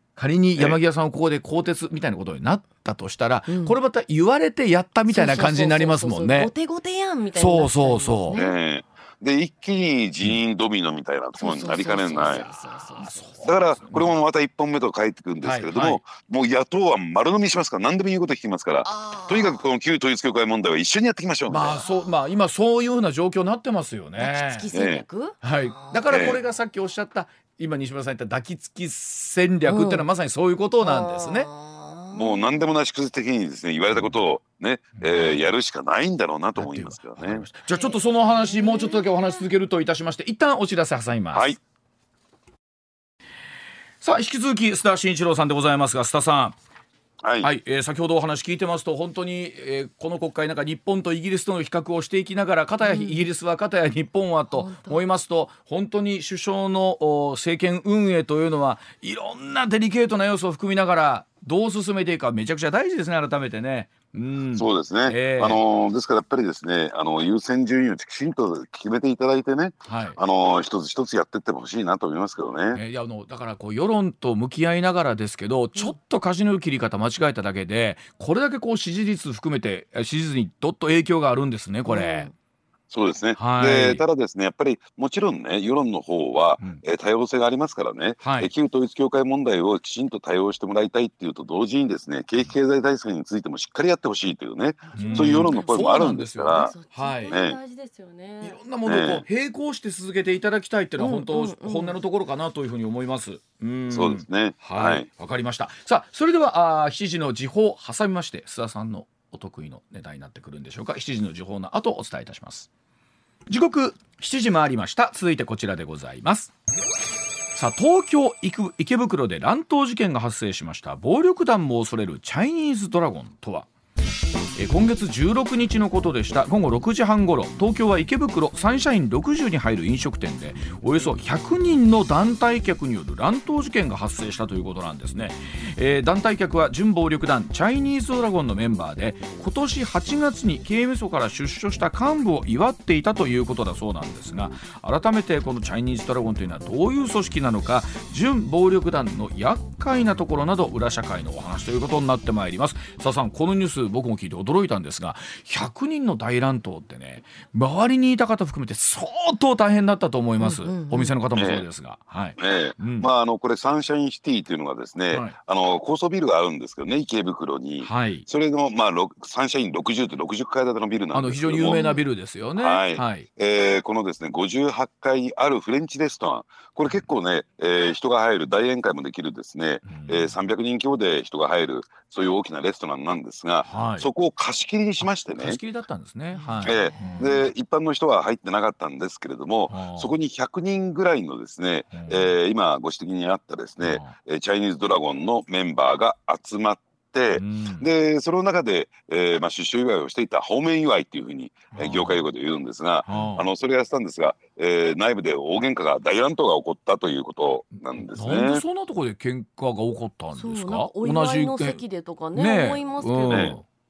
仮に山際さんをここで更迭みたいなことになったとしたら、これまた言われてやったみたいな感じになりますもんね。後手後手やんみたいな、ね、そうそうそう。ねで一気に人員ドミノみたいなところになりかねないだからこれもまた1本目と書いてくるんですけれども、はいはい、もう野党は丸飲みしますから何でも言うこと聞きますからとにかくこの旧統一教会問題は一緒にやっていきましょうまあそうまあ今そういうふうな状況になってますよね。ねはい、だからこれがさっきおっしゃった今西村さん言った抱きつき戦略っていうのはまさにそういうことなんですね。うんもう何でもない祝日的にですね言われたことをね、えー、やるしかないんだろうなと思いますけどね。じゃあちょっとその話もうちょっとだけお話し続けるといたしまして一旦お知らせ挟みます。はい。さあ引き続き須田慎一郎さんでございますが須田さん。はい、はい、えー、先ほどお話聞いてますと本当に、えー、この国会なんか日本とイギリスとの比較をしていきながら片やイギリスは片や日本はと思いますと、本当に首相の政権運営というのはいろんなデリケートな要素を含みながらどう進めていくかめちゃくちゃ大事ですね改めてね。うん、そうですね、えー、あのですからやっぱりですねあの優先順位をきちんと決めていただいてね、はい、あの一つ一つやっていってほしいなと思いますけどね。えー、いやあのだからこう世論と向き合いながらですけどちょっと舵の切り方間違えただけでこれだけこう支持率含めて支持率にどっと影響があるんですねこれ。うんそうですね、はい、でただですねやっぱりもちろんね世論の方は、うん、えー、多様性がありますからね、はい、旧統一教会問題をきちんと対応してもらいたいっていうと同時にですね景気経済対策についてもしっかりやってほしいというね、うん、そういう世論の声もあるんですから、ね、はい、ね、大事ですよね。いろんなものをこう並行して続けていただきたいっていうのは本当、本音のところかなというふうに思います。うん、そうですね。はい。わ、かりました。さあそれではあ7時の時報挟みまして須田さんのお得意のネタになってくるんでしょうか。7時の時報の後お伝えいたします。時刻7時回りました。続いてこちらでございます。さあ東京池袋で乱闘事件が発生しました。暴力団も恐れるチャイニーズドラゴンとは。今月16日のことでした。午後6時半ごろ東京は池袋サンシャイン60に入る飲食店でおよそ100人の団体客による乱闘事件が発生したということなんですね、えー、団体客は準暴力団チャイニーズドラゴンのメンバーで今年8月に刑務所から出所した幹部を祝っていたということだそうなんですが改めてこのチャイニーズドラゴンというのはどういう組織なのか準暴力団の厄介なところなど裏社会のお話ということになってまいります。佐々さんこのニュース僕も聞いて驚いたんですが100人の大乱闘ってね周りにいた方含めて相当大変だったと思います、うんうんうん、お店の方もそうですが、はい、え。うん、まああのこれサンシャインシティというのがですね、はい、あの高層ビルがあるんですけどね池袋に、はい、それのまあサンシャイン60って60階建てのビルなんですけどあの非常に有名なビルですよね。はい、はい、えー、このですね58階にあるフレンチレストランこれ結構ね、えー、人が入る大宴会もできるですね、うん、えー、300人強で人が入るそういう大きなレストランなんですが、はい、そこを貸し切りにしましてね。貸し切りだったんですね、はい。えー、で一般の人は入ってなかったんですけれどもそこに100人ぐらいのですね、えー、今ご指摘にあったですねチャイニーズドラゴンのメンバーが集まって、うん、でその中で、えーまあ、出所祝いをしていた方面祝いっていうふうに、えー、業界用語で言うんですがあのそれやってたんですが、えー、内部で大喧嘩が大乱闘が起こったということなんですね。なんでそんなところで喧嘩が起こったんですか？同じの席でとかねね思いますけど。うん